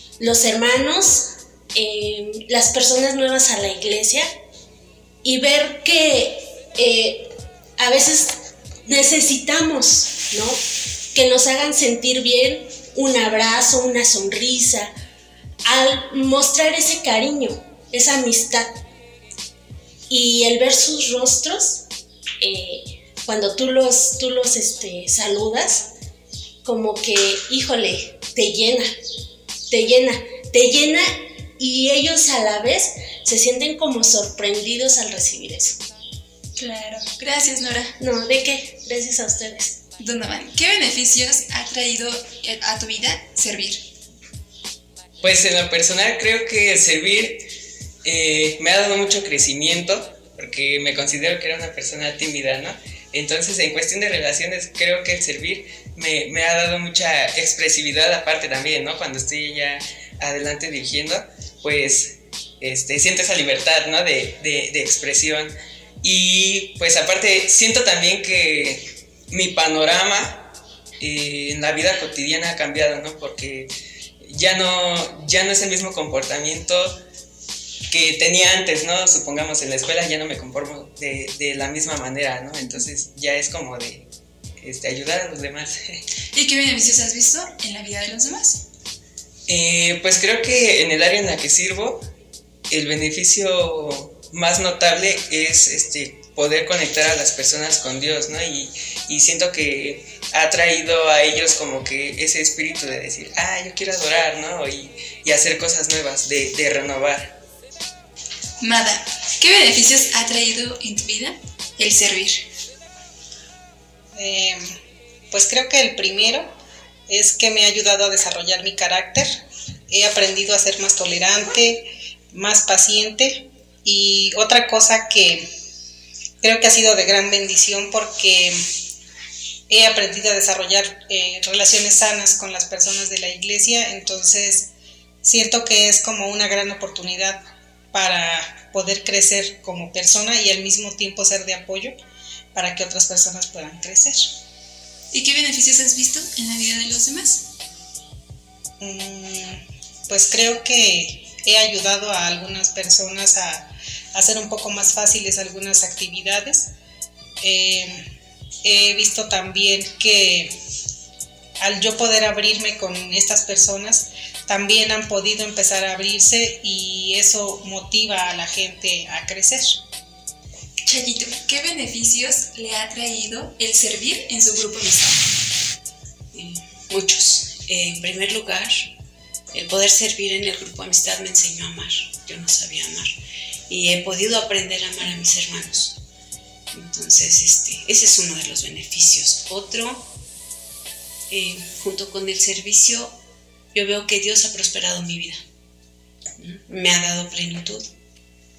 los hermanos, eh, las personas nuevas a la iglesia y ver que eh, a veces necesitamos, ¿no? Que nos hagan sentir bien, un abrazo, una sonrisa, al mostrar ese cariño, esa amistad. Y el ver sus rostros, eh, cuando tú los, tú los este, saludas, como que, híjole, te llena, te llena, te llena y ellos a la vez se sienten como sorprendidos al recibir eso. Claro. Gracias, Nora. No, ¿de qué? Gracias a ustedes. Donovan, ¿qué beneficios ha traído a tu vida servir? Pues en lo personal creo que servir eh, me ha dado mucho crecimiento porque me considero que era una persona tímida, ¿no? Entonces en cuestión de relaciones creo que el servir me, me ha dado mucha expresividad aparte también, ¿no? Cuando estoy ya adelante dirigiendo, pues este, siento esa libertad, ¿no? De, de, de expresión. Y pues aparte siento también que mi panorama eh, en la vida cotidiana ha cambiado, ¿no? Porque ya no, ya no es el mismo comportamiento que tenía antes, ¿no? Supongamos en la escuela ya no me conformo de, de la misma manera, ¿no? Entonces ya es como de este, ayudar a los demás. ¿Y qué beneficios has visto en la vida de los demás? Eh, pues creo que en el área en la que sirvo, el beneficio más notable es este, poder conectar a las personas con Dios, ¿no? Y, y, siento que ha traído a ellos como que ese espíritu de decir, ah, yo quiero adorar, ¿no? Y, y hacer cosas nuevas, de, de, renovar. Mada, ¿qué beneficios ha traído en tu vida el servir? Eh, pues creo que el primero es que me ha ayudado a desarrollar mi carácter. He aprendido a ser más tolerante, más paciente. Y otra cosa que creo que ha sido de gran bendición porque he aprendido a desarrollar eh, relaciones sanas con las personas de la iglesia, entonces siento que es como una gran oportunidad para poder crecer como persona y al mismo tiempo ser de apoyo para que otras personas puedan crecer. ¿Y qué beneficios has visto en la vida de los demás? Mm, pues creo que he ayudado a algunas personas a hacer un poco más fáciles algunas actividades. Eh, he visto también que al yo poder abrirme con estas personas, también han podido empezar a abrirse y eso motiva a la gente a crecer. Chayito, ¿qué beneficios le ha traído el servir en su grupo amistad? Eh, muchos. Eh, en primer lugar, el poder servir en el grupo amistad me enseñó a amar. Yo no sabía amar y he podido aprender a amar a mis hermanos. Entonces, este, ese es uno de los beneficios. Otro, eh, junto con el servicio, yo veo que Dios ha prosperado mi vida. Me ha dado plenitud.